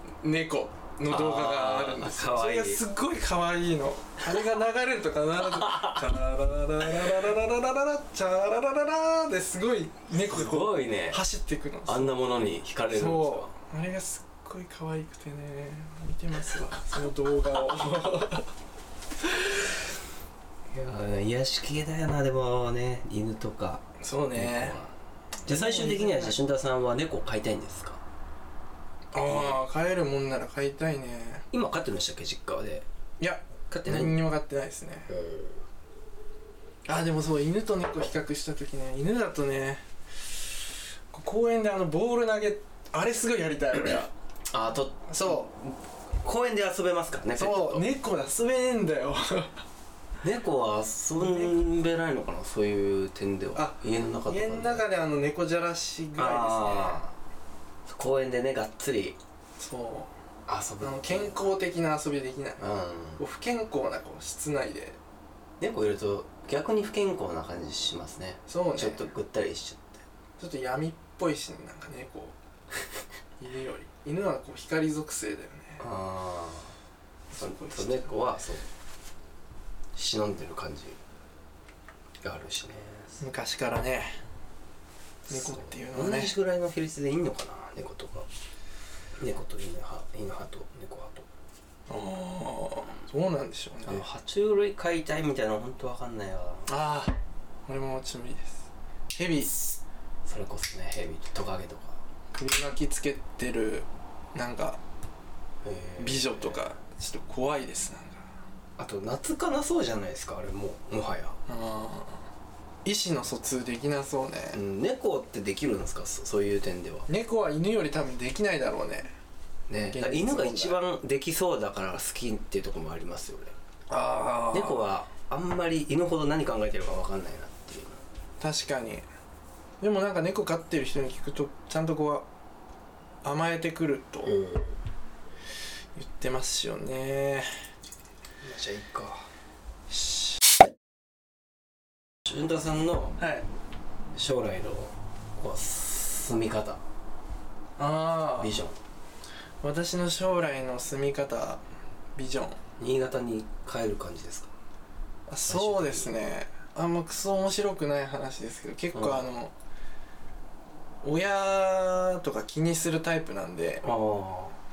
猫の動画があるんですよあーそれかがわいいすっごい可愛いのあれが流れると必ず「チャラララララララララチャララララ」ですごい猫すがこごいうね走っていくのあんなものに惹かれるんですかそうあれがすっごい可愛くてね見てますわその動画をいやー癒し系だよなでもね犬とかそうね猫はじゃあ最終的にはじゃあ俊太さんは猫を飼いたいんですかああ飼えるもんなら飼いたいね今飼ってましたっけ実家でいや飼ってない何にも飼ってないですねあーでもそう犬と猫比較した時ね犬だとねこう公園であのボール投げあれすごいやりたい 俺はあとそ公園で遊べますからねうそうペッ猫だ遊べねえんだよトと猫は遊べないのかなそういう点ではあ家の中とかで家の中であの猫じゃらしぐらああ公園でねがっつりいですねそ遊ぶうあの健康的な遊びできないうんこう不健康なこう室内で猫いると逆に不健康な感じしますねそうねちょっとぐったりしちゃってちょっと闇っぽいしねなんか猫犬より犬はこう光属性だよねあすごいあ猫はそう忍んでる感じがあるしね昔からね猫っていうのはね同じぐらいの比率でいいのかな猫とか猫と犬派犬派と猫派とああそうなんでしょうあねの爬虫類飼いたいみたいなのほんとわかんないわああ俺もちょっと無理ですヘビそれこそねヘビトカゲとか首巻きつけてるなんかえー美女とかちょっと怖いですなんかあと夏かなそうじゃないですかあれもうもはや、あー意思の疎通できなそうね、うん、猫ってできるんですかそそういう点では猫は犬より多分できないだろうねね現実だから犬が一番できそうだから好きっていうところもありますよあ俺猫はあんまり犬ほど何考えてるかわかんないなっていう確かにでもなんか猫飼ってる人に聞くとちゃんとこう甘えてくると言うんまってますよね、あじゃあいいか潤太さんのはい将来のこう住み方ああビジョン私の将来の住み方ビジョン新潟に帰る感じですかあそうですねあんまクソ面白くない話ですけど結うん構あの、親とか気にするタイプなんでああ